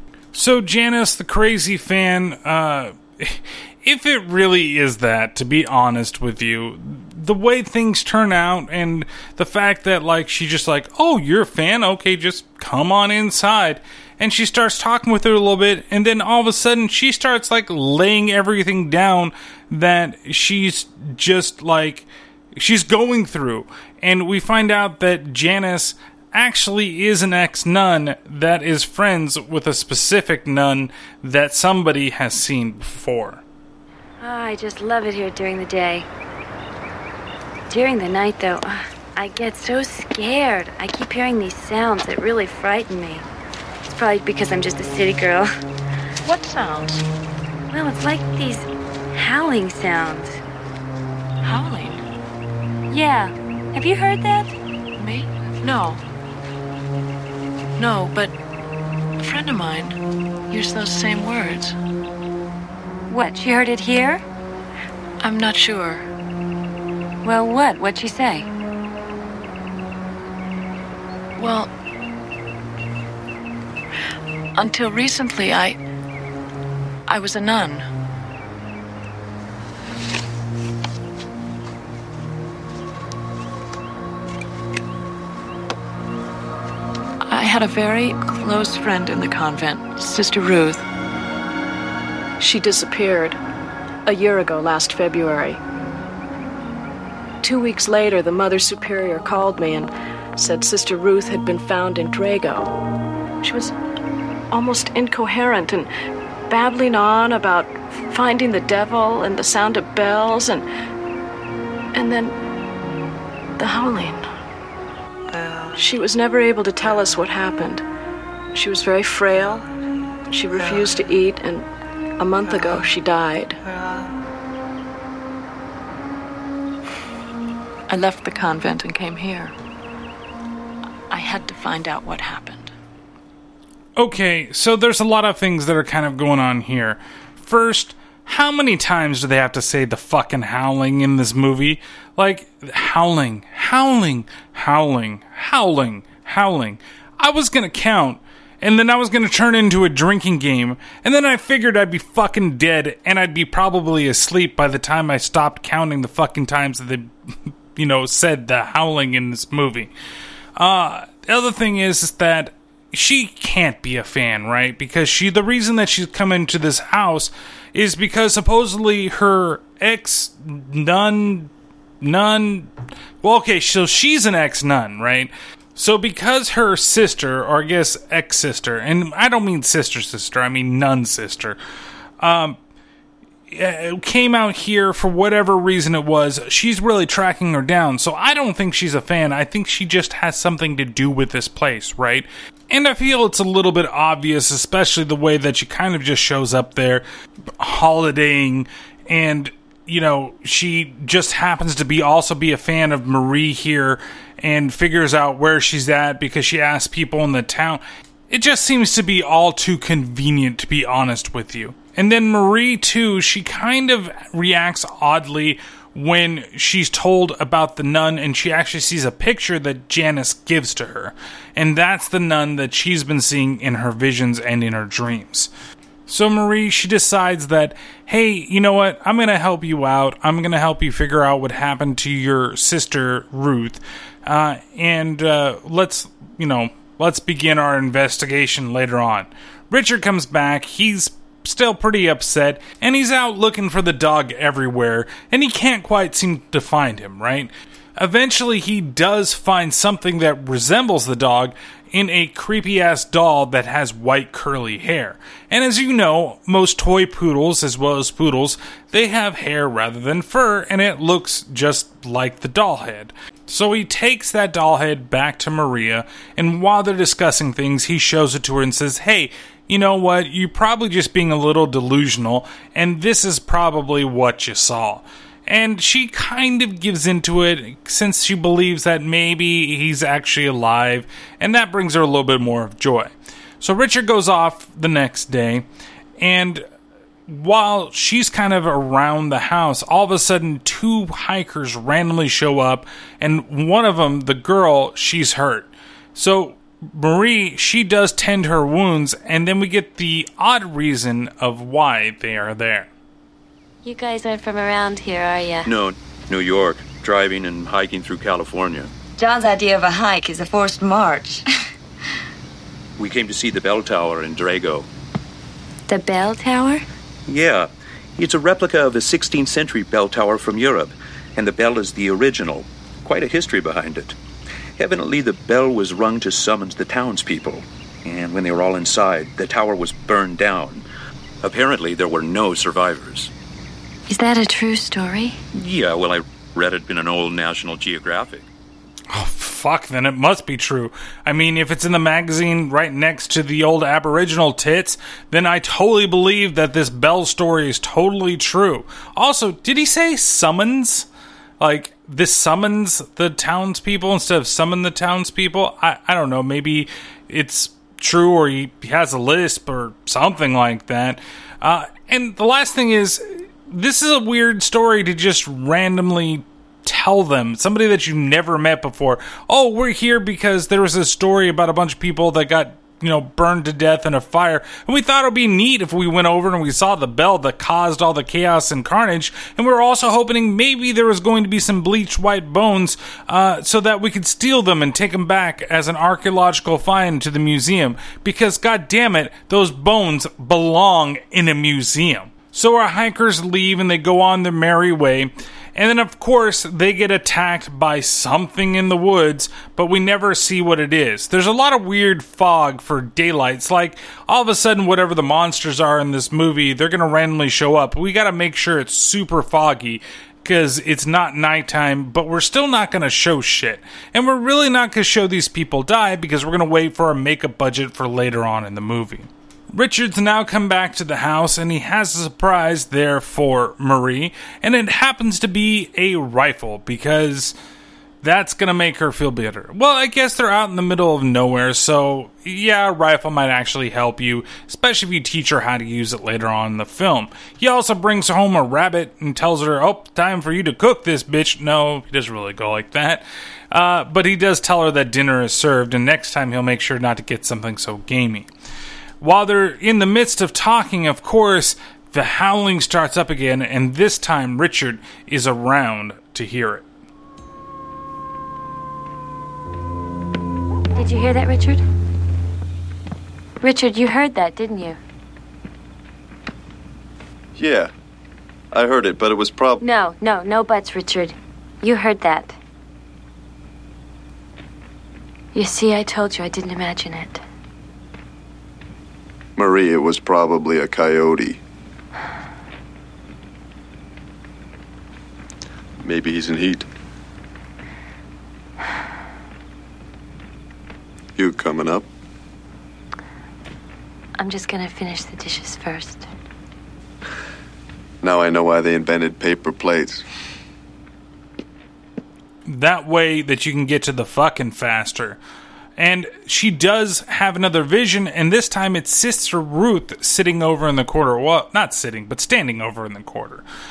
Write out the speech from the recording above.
So Janice, the crazy fan, uh, if it really is that, to be honest with you, the way things turn out and the fact that like she just like, oh, you're a fan, okay, just come on inside. And she starts talking with her a little bit, and then all of a sudden she starts like laying everything down that she's just like she's going through. And we find out that Janice actually is an ex nun that is friends with a specific nun that somebody has seen before. Oh, I just love it here during the day. During the night, though, I get so scared. I keep hearing these sounds that really frighten me. It's probably because I'm just a city girl. What sounds? Well, it's like these howling sounds. Howling? Yeah. Have you heard that? Me? No. No, but a friend of mine used those same words. What, she heard it here? I'm not sure. Well, what? What'd she say? Well, until recently, I. I was a nun. I had a very close friend in the convent, Sister Ruth. She disappeared a year ago, last February. Two weeks later, the Mother Superior called me and said Sister Ruth had been found in Drago. She was almost incoherent and babbling on about finding the devil and the sound of bells and. and then. the howling. She was never able to tell us what happened. She was very frail. She refused to eat, and a month ago she died. I left the convent and came here. I had to find out what happened. Okay, so there's a lot of things that are kind of going on here. First, how many times do they have to say the fucking howling in this movie? Like, howling, howling, howling, howling, howling. I was gonna count, and then I was gonna turn into a drinking game, and then I figured I'd be fucking dead, and I'd be probably asleep by the time I stopped counting the fucking times that they, you know, said the howling in this movie. Uh, the other thing is, is that she can't be a fan, right? Because she, the reason that she's come into this house is because supposedly her ex nun, nun, well, okay, so she's an ex nun, right? So because her sister, or I guess ex sister, and I don't mean sister sister, I mean nun sister, um, uh, came out here for whatever reason it was, she's really tracking her down. So I don't think she's a fan. I think she just has something to do with this place, right? And I feel it's a little bit obvious, especially the way that she kind of just shows up there holidaying and you know, she just happens to be also be a fan of Marie here and figures out where she's at because she asks people in the town. It just seems to be all too convenient to be honest with you. And then Marie too, she kind of reacts oddly when she's told about the nun and she actually sees a picture that Janice gives to her. And that's the nun that she's been seeing in her visions and in her dreams. So Marie, she decides that, hey, you know what? I'm going to help you out. I'm going to help you figure out what happened to your sister, Ruth. Uh, and uh, let's, you know, let's begin our investigation later on. Richard comes back. He's still pretty upset, and he's out looking for the dog everywhere, and he can't quite seem to find him, right? Eventually, he does find something that resembles the dog in a creepy ass doll that has white curly hair. And as you know, most toy poodles, as well as poodles, they have hair rather than fur, and it looks just like the doll head. So he takes that doll head back to Maria, and while they're discussing things, he shows it to her and says, Hey, you know what? You're probably just being a little delusional, and this is probably what you saw. And she kind of gives into it since she believes that maybe he's actually alive, and that brings her a little bit more of joy. So Richard goes off the next day, and while she's kind of around the house, all of a sudden two hikers randomly show up, and one of them, the girl, she's hurt. So Marie, she does tend her wounds, and then we get the odd reason of why they are there. You guys aren't from around here, are you? No, New York, driving and hiking through California. John's idea of a hike is a forced march. We came to see the bell tower in Drago. The bell tower? Yeah, it's a replica of a 16th century bell tower from Europe, and the bell is the original. Quite a history behind it. Evidently, the bell was rung to summons the townspeople, and when they were all inside, the tower was burned down. Apparently, there were no survivors. Is that a true story? Yeah, well, I read it in an old National Geographic. Oh, fuck, then it must be true. I mean, if it's in the magazine right next to the old Aboriginal tits, then I totally believe that this Bell story is totally true. Also, did he say summons? Like, this summons the townspeople instead of summon the townspeople? I, I don't know. Maybe it's true or he has a lisp or something like that. Uh, and the last thing is, this is a weird story to just randomly tell them somebody that you never met before oh we're here because there was a story about a bunch of people that got you know burned to death in a fire. And we thought it would be neat if we went over and we saw the bell that caused all the chaos and carnage. And we were also hoping maybe there was going to be some bleached white bones uh, so that we could steal them and take them back as an archaeological find to the museum. Because god damn it those bones belong in a museum. So our hikers leave and they go on their merry way. And then, of course, they get attacked by something in the woods, but we never see what it is. There's a lot of weird fog for daylight. It's like all of a sudden, whatever the monsters are in this movie, they're going to randomly show up. We got to make sure it's super foggy because it's not nighttime, but we're still not going to show shit. And we're really not going to show these people die because we're going to wait for our makeup budget for later on in the movie. Richard's now come back to the house and he has a surprise there for Marie, and it happens to be a rifle because that's gonna make her feel better. Well, I guess they're out in the middle of nowhere, so yeah, a rifle might actually help you, especially if you teach her how to use it later on in the film. He also brings home a rabbit and tells her, Oh, time for you to cook this bitch. No, he doesn't really go like that. Uh, but he does tell her that dinner is served, and next time he'll make sure not to get something so gamey. While they're in the midst of talking, of course, the howling starts up again, and this time Richard is around to hear it. Did you hear that, Richard? Richard, you heard that, didn't you? Yeah, I heard it, but it was probably. No, no, no buts, Richard. You heard that. You see, I told you I didn't imagine it. Marie, it was probably a coyote. Maybe he's in heat. You coming up? I'm just gonna finish the dishes first. Now I know why they invented paper plates. That way that you can get to the fucking faster. And she does have another vision, and this time it's Sister Ruth sitting over in the corner. Well, not sitting, but standing over in the corner.